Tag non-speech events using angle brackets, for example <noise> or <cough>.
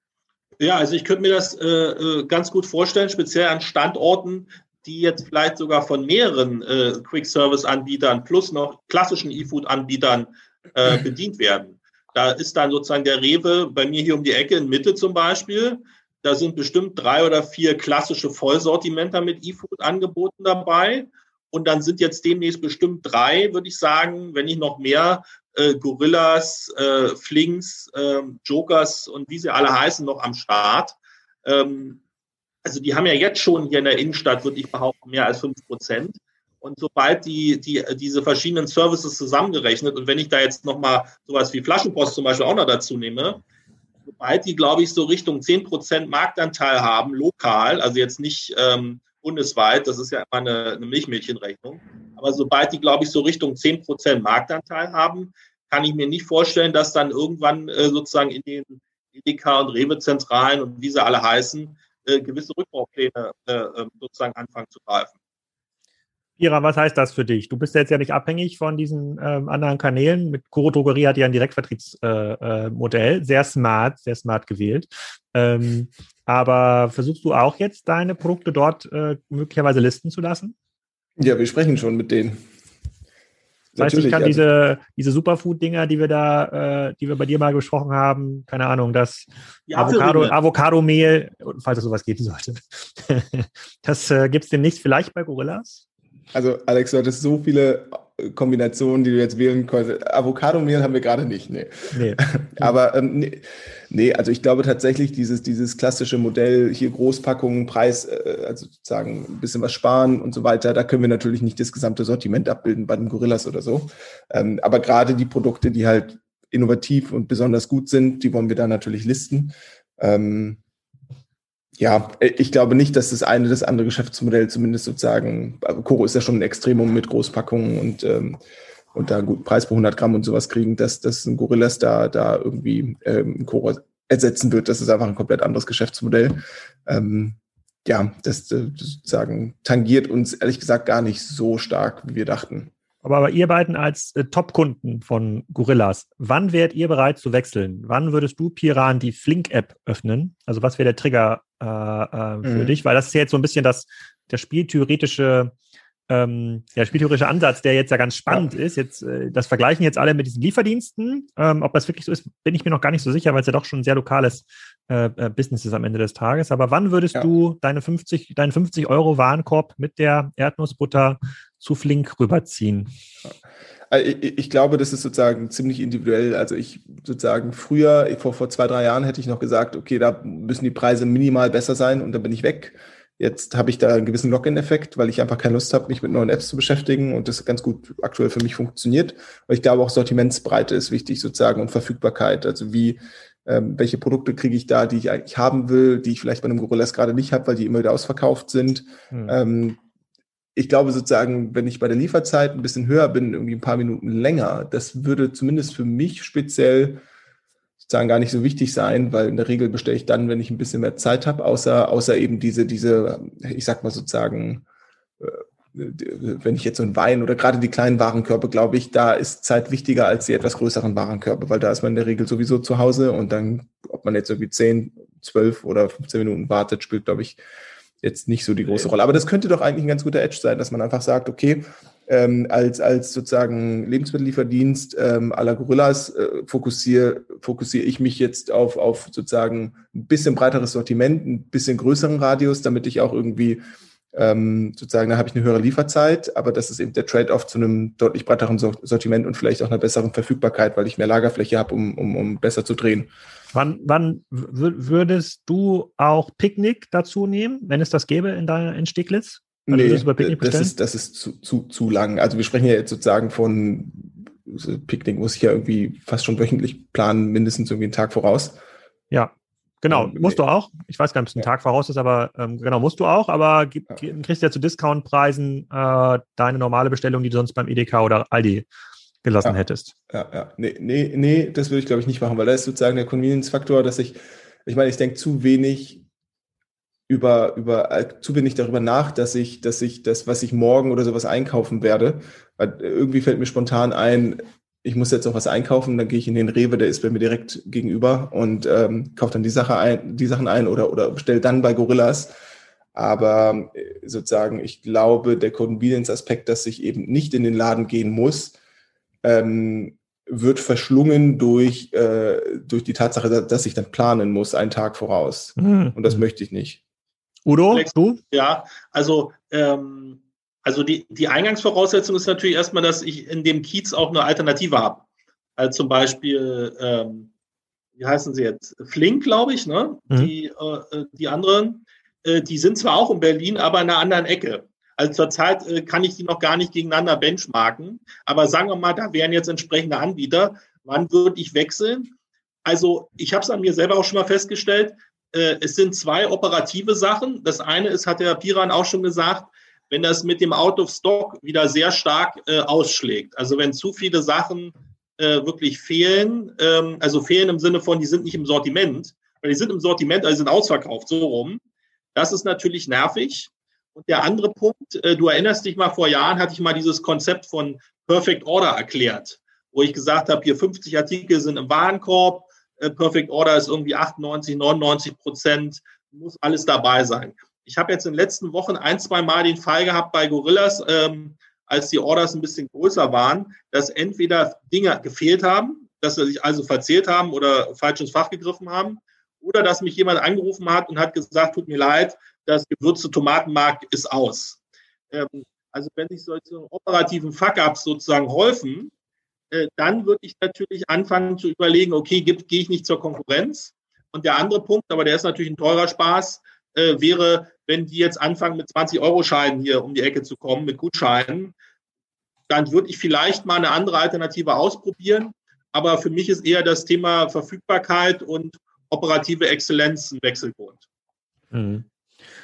Ja, also ich könnte mir das äh, äh ganz gut vorstellen, speziell an Standorten, die jetzt vielleicht sogar von mehreren äh, Quick-Service-Anbietern plus noch klassischen E-Food-Anbietern äh, bedient werden. Da ist dann sozusagen der Rewe bei mir hier um die Ecke in Mitte zum Beispiel. Da sind bestimmt drei oder vier klassische Vollsortimenter mit E-Food angeboten dabei. Und dann sind jetzt demnächst bestimmt drei, würde ich sagen, wenn nicht noch mehr, äh, Gorillas, äh, Flinks, äh, Jokers und wie sie alle heißen, noch am Start. Ähm, also die haben ja jetzt schon hier in der Innenstadt, würde ich behaupten, mehr als fünf Prozent. Und sobald die, die, diese verschiedenen Services zusammengerechnet, und wenn ich da jetzt nochmal sowas wie Flaschenpost zum Beispiel auch noch dazu nehme, sobald die, glaube ich, so Richtung zehn Prozent Marktanteil haben, lokal, also jetzt nicht ähm, bundesweit, das ist ja immer eine, eine Milchmädchenrechnung, aber sobald die, glaube ich, so Richtung zehn Prozent Marktanteil haben, kann ich mir nicht vorstellen, dass dann irgendwann äh, sozusagen in den Edeka und Rewe-Zentralen und wie sie alle heißen, äh, gewisse Rückbaupläne äh, ähm, sozusagen anfangen zu greifen. Ira, was heißt das für dich? Du bist jetzt ja nicht abhängig von diesen ähm, anderen Kanälen. Mit Kuro Drogerie hat ja ein Direktvertriebsmodell. Äh, äh, sehr smart, sehr smart gewählt. Ähm, aber versuchst du auch jetzt deine Produkte dort äh, möglicherweise listen zu lassen? Ja, wir sprechen schon mit denen. Das heißt, ich kann ja. diese, diese Superfood-Dinger, die wir da, äh, die wir bei dir mal besprochen haben, keine Ahnung, das Avocado, Avocado-Mehl, falls es sowas geben sollte. <laughs> das äh, gibt es demnächst vielleicht bei Gorillas? Also, Alex, du hattest so viele Kombinationen, die du jetzt wählen konntest. Avocado-Mehl haben wir gerade nicht, nee. nee. <laughs> Aber ähm, nee, nee, also ich glaube tatsächlich, dieses, dieses klassische Modell, hier Großpackungen, Preis, äh, also sozusagen ein bisschen was sparen und so weiter, da können wir natürlich nicht das gesamte Sortiment abbilden bei den Gorillas oder so. Ähm, aber gerade die Produkte, die halt innovativ und besonders gut sind, die wollen wir da natürlich listen. Ähm, ja, ich glaube nicht, dass das eine das andere Geschäftsmodell zumindest sozusagen, also Coro ist ja schon ein Extremum mit Großpackungen und, ähm, und da einen guten Preis pro 100 Gramm und sowas kriegen, dass, dass ein Gorillas da, da irgendwie ähm, Coro ersetzen wird. Das ist einfach ein komplett anderes Geschäftsmodell. Ähm, ja, das, das sozusagen tangiert uns ehrlich gesagt gar nicht so stark, wie wir dachten. Aber, aber ihr beiden als äh, Top-Kunden von Gorillas, wann wärt ihr bereit zu wechseln? Wann würdest du, Piran, die Flink-App öffnen? Also was wäre der Trigger äh, äh, für mhm. dich? Weil das ist ja jetzt so ein bisschen das, der spieltheoretische ähm, ja, spieltheoretische Ansatz, der jetzt ja ganz spannend ja. ist. Jetzt, äh, das vergleichen jetzt alle mit diesen Lieferdiensten. Ähm, ob das wirklich so ist, bin ich mir noch gar nicht so sicher, weil es ja doch schon ein sehr lokales äh, äh Business ist am Ende des Tages. Aber wann würdest ja. du deine 50, deinen 50 Euro Warenkorb mit der Erdnussbutter zu Flink rüberziehen? Ich, ich, glaube, das ist sozusagen ziemlich individuell. Also ich sozusagen früher, vor, vor zwei, drei Jahren hätte ich noch gesagt, okay, da müssen die Preise minimal besser sein und dann bin ich weg. Jetzt habe ich da einen gewissen Login-Effekt, weil ich einfach keine Lust habe, mich mit neuen Apps zu beschäftigen und das ganz gut aktuell für mich funktioniert. Aber ich glaube auch Sortimentsbreite ist wichtig sozusagen und Verfügbarkeit. Also wie, ähm, welche Produkte kriege ich da, die ich eigentlich haben will, die ich vielleicht bei einem Gorillas gerade nicht habe, weil die immer wieder ausverkauft sind. Hm. Ähm, ich glaube sozusagen, wenn ich bei der Lieferzeit ein bisschen höher bin, irgendwie ein paar Minuten länger, das würde zumindest für mich speziell sozusagen gar nicht so wichtig sein, weil in der Regel bestelle ich dann, wenn ich ein bisschen mehr Zeit habe, außer, außer eben diese, diese, ich sag mal sozusagen, äh, wenn ich jetzt so ein Wein oder gerade die kleinen Warenkörbe, glaube ich, da ist Zeit wichtiger als die etwas größeren Warenkörbe, weil da ist man in der Regel sowieso zu Hause und dann, ob man jetzt irgendwie 10, 12 oder 15 Minuten wartet, spielt, glaube ich, jetzt nicht so die große Rolle. Aber das könnte doch eigentlich ein ganz guter Edge sein, dass man einfach sagt, okay, ähm, als, als sozusagen Lebensmittellieferdienst ähm, à la Gorillas äh, fokussiere fokussiere ich mich jetzt auf, auf sozusagen ein bisschen breiteres Sortiment, ein bisschen größeren Radius, damit ich auch irgendwie ähm, sozusagen, da habe ich eine höhere Lieferzeit, aber das ist eben der Trade-off zu einem deutlich breiteren Sortiment und vielleicht auch einer besseren Verfügbarkeit, weil ich mehr Lagerfläche habe, um, um, um besser zu drehen. Wann, wann würdest du auch Picknick dazu nehmen, wenn es das gäbe in deiner in Steglitz? Also nee, das ist, das ist zu, zu, zu lang. Also wir sprechen ja jetzt sozusagen von Picknick muss ich ja irgendwie fast schon wöchentlich planen, mindestens irgendwie einen Tag voraus. Ja, genau. Ähm, musst du auch. Ich weiß gar nicht, ob es ein. Tag voraus ist, aber ähm, genau, musst du auch. Aber kriegst ja zu Discountpreisen äh, deine normale Bestellung, die du sonst beim EDK oder Aldi gelassen ja. hättest. Ja, ja. Nee, nee, nee, das würde ich, glaube ich, nicht machen, weil da ist sozusagen der Convenience-Faktor, dass ich, ich meine, ich denke zu wenig über, über äh, zu wenig darüber nach, dass ich, dass ich das, was ich morgen oder sowas einkaufen werde. Weil irgendwie fällt mir spontan ein, ich muss jetzt noch was einkaufen, dann gehe ich in den Rewe, der ist bei mir direkt gegenüber und ähm, kaufe dann die Sache ein, die Sachen ein oder, oder bestelle dann bei Gorillas. Aber äh, sozusagen, ich glaube, der Convenience-Aspekt, dass ich eben nicht in den Laden gehen muss, ähm, wird verschlungen durch, äh, durch die Tatsache, dass ich dann planen muss, einen Tag voraus. Mhm. Und das möchte ich nicht. Udo, du? Ja, also, ähm, also die, die Eingangsvoraussetzung ist natürlich erstmal, dass ich in dem Kiez auch eine Alternative habe. Also zum Beispiel, ähm, wie heißen sie jetzt? Flink, glaube ich, ne? Mhm. Die, äh, die anderen, äh, die sind zwar auch in Berlin, aber in einer anderen Ecke. Also zurzeit äh, kann ich die noch gar nicht gegeneinander benchmarken. Aber sagen wir mal, da wären jetzt entsprechende Anbieter. Wann würde ich wechseln? Also ich habe es an mir selber auch schon mal festgestellt äh, es sind zwei operative Sachen. Das eine ist, hat der Piran auch schon gesagt, wenn das mit dem Out of Stock wieder sehr stark äh, ausschlägt. Also wenn zu viele Sachen äh, wirklich fehlen, ähm, also fehlen im Sinne von, die sind nicht im Sortiment, weil die sind im Sortiment, also sind ausverkauft, so rum. Das ist natürlich nervig. Und der andere Punkt, äh, du erinnerst dich mal, vor Jahren hatte ich mal dieses Konzept von Perfect Order erklärt, wo ich gesagt habe, hier 50 Artikel sind im Warenkorb, äh, Perfect Order ist irgendwie 98, 99 Prozent, muss alles dabei sein. Ich habe jetzt in den letzten Wochen ein, zwei Mal den Fall gehabt bei Gorillas, ähm, als die Orders ein bisschen größer waren, dass entweder Dinge gefehlt haben, dass sie sich also verzählt haben oder falsch ins Fach gegriffen haben, oder dass mich jemand angerufen hat und hat gesagt, tut mir leid, das gewürzte Tomatenmark ist aus. Ähm, also wenn sich solche operativen Fuck-ups sozusagen häufen, äh, dann würde ich natürlich anfangen zu überlegen, okay, gehe ich nicht zur Konkurrenz? Und der andere Punkt, aber der ist natürlich ein teurer Spaß, äh, wäre, wenn die jetzt anfangen mit 20-Euro-Scheinen hier um die Ecke zu kommen, mit Gutscheinen, dann würde ich vielleicht mal eine andere Alternative ausprobieren. Aber für mich ist eher das Thema Verfügbarkeit und operative Exzellenz ein Wechselgrund. Mhm.